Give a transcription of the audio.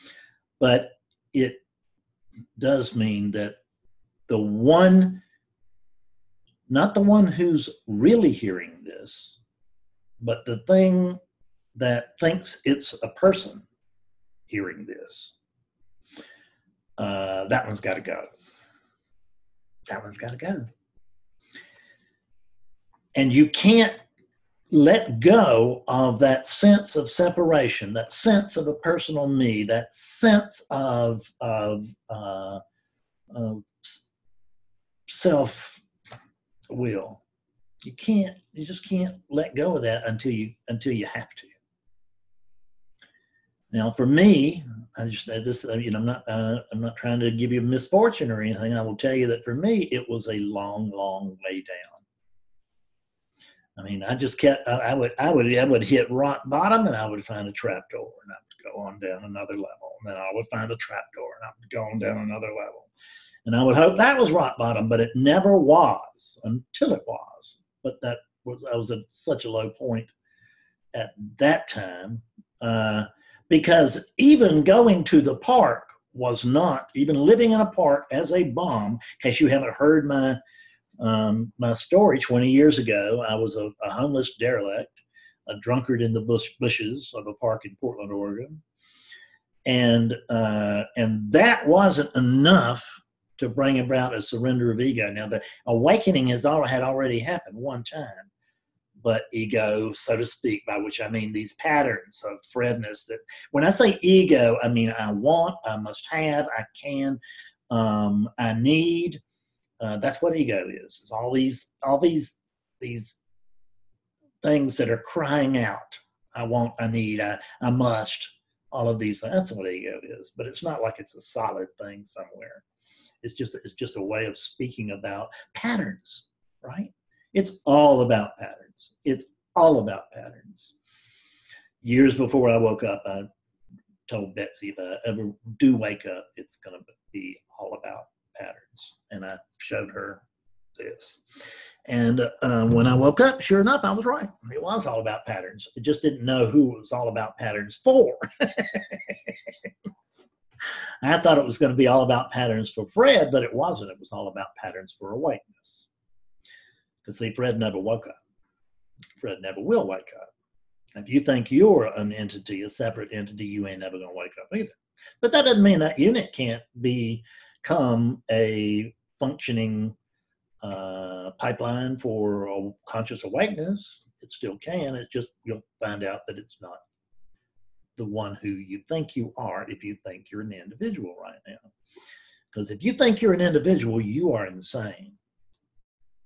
But it does mean that the one, not the one who's really hearing this, but the thing that thinks it's a person hearing this, uh, that one's got to go. That one's got to go. And you can't let go of that sense of separation, that sense of a personal me, that sense of of, uh, of self will. You can't. You just can't let go of that until you until you have to. Now, for me, I just this. You know, I'm not. Uh, I'm not trying to give you misfortune or anything. I will tell you that for me, it was a long, long way down I mean, I just kept. I, I, would, I would, I would hit rock bottom, and I would find a trap door, and I would go on down another level, and then I would find a trap door, and I would go on down another level, and I would hope that was rock bottom, but it never was until it was. But that was I was at such a low point at that time uh, because even going to the park was not even living in a park as a bomb. In case you haven't heard my um, my story 20 years ago, I was a, a, homeless derelict, a drunkard in the bush, bushes of a park in Portland, Oregon. And, uh, and that wasn't enough to bring about a surrender of ego. Now, the awakening has all, had already happened one time, but ego, so to speak, by which I mean these patterns of Fredness that when I say ego, I mean I want, I must have, I can, um, I need, uh, that's what ego is. It's all these all these these things that are crying out. I want, I need, I, I must. All of these things. That's what ego is. But it's not like it's a solid thing somewhere. It's just it's just a way of speaking about patterns, right? It's all about patterns. It's all about patterns. Years before I woke up, I told Betsy if I ever do wake up, it's going to be all about patterns. And I showed her this. And uh, when I woke up, sure enough, I was right. It was all about patterns. It just didn't know who it was all about patterns for. I thought it was going to be all about patterns for Fred, but it wasn't. It was all about patterns for awakeness. Because see, Fred never woke up. Fred never will wake up. If you think you're an entity, a separate entity, you ain't never to wake up either. But that doesn't mean that unit can't become a functioning uh, pipeline for a conscious awakeness. It still can. It's just you'll find out that it's not the one who you think you are if you think you're an individual right now. Because if you think you're an individual, you are insane.